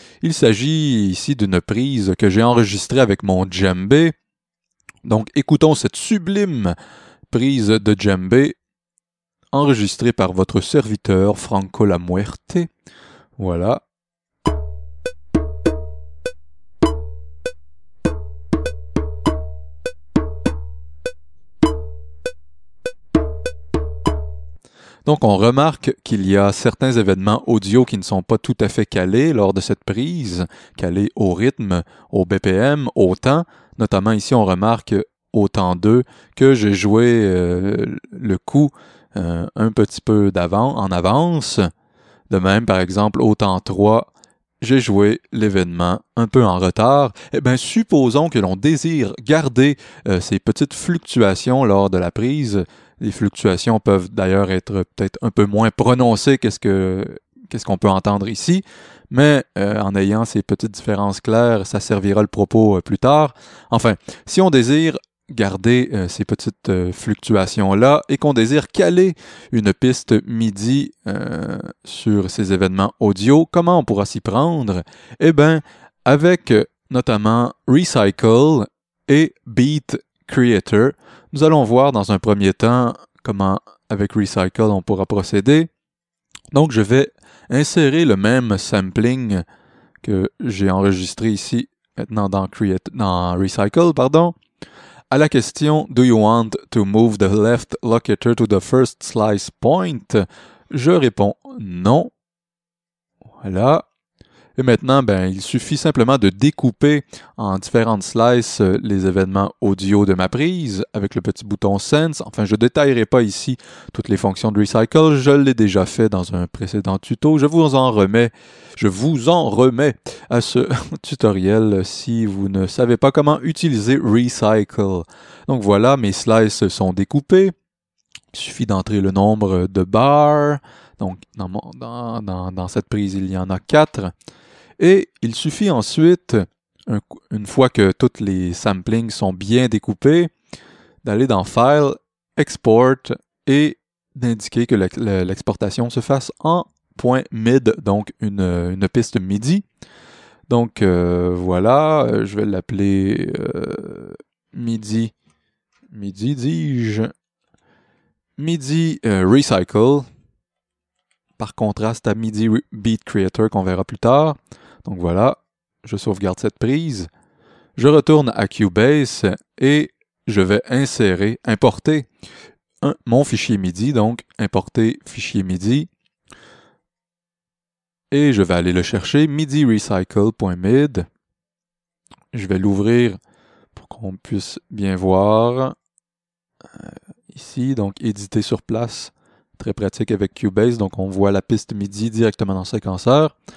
Il s'agit ici d'une prise que j'ai enregistrée avec mon djembé donc, écoutons cette sublime prise de djembé enregistrée par votre serviteur Franco La Muerte. Voilà. Donc, on remarque qu'il y a certains événements audio qui ne sont pas tout à fait calés lors de cette prise, calés au rythme, au BPM, au temps. Notamment ici, on remarque au temps 2 que j'ai joué euh, le coup euh, un petit peu d'avant, en avance. De même, par exemple, au temps 3, j'ai joué l'événement un peu en retard. Eh bien, supposons que l'on désire garder euh, ces petites fluctuations lors de la prise. Les fluctuations peuvent d'ailleurs être peut-être un peu moins prononcées qu'est-ce que qu'est-ce qu'on peut entendre ici, mais euh, en ayant ces petites différences claires, ça servira le propos euh, plus tard. Enfin, si on désire garder euh, ces petites fluctuations-là et qu'on désire caler une piste MIDI sur ces événements audio, comment on pourra s'y prendre? Eh bien, avec notamment Recycle et Beat Creator, nous allons voir dans un premier temps comment avec Recycle on pourra procéder. Donc, je vais insérer le même sampling que j'ai enregistré ici maintenant dans, Create, dans Recycle, pardon, à la question Do you want to move the left locator to the first slice point? Je réponds non. Voilà. Et maintenant, ben, il suffit simplement de découper en différentes slices euh, les événements audio de ma prise avec le petit bouton Sense. Enfin, je détaillerai pas ici toutes les fonctions de Recycle. Je l'ai déjà fait dans un précédent tuto. Je vous en remets, je vous en remets à ce tutoriel si vous ne savez pas comment utiliser Recycle. Donc voilà, mes slices sont découpées. Il suffit d'entrer le nombre de barres. Donc, dans, dans, dans, dans, cette prise, il y en a quatre. Et il suffit ensuite, une fois que tous les samplings sont bien découpés, d'aller dans File, Export et d'indiquer que l'exportation se fasse en point .mid, donc une, piste MIDI. Donc euh, voilà, je vais l'appeler euh, MIDI, MIDI dis-je, MIDI euh, Recycle, par contraste à MIDI Beat Creator qu'on verra plus tard. Donc voilà, je sauvegarde cette prise. Je retourne à Cubase et je vais insérer, importer mon fichier MIDI, donc importer fichier MIDI. Et je vais aller le chercher, midi-recycle.mid. Je vais l'ouvrir pour qu'on puisse bien voir. Euh, ici, donc éditer sur place très pratique avec Cubase. Donc, on voit la piste MIDI directement dans le séquenceur.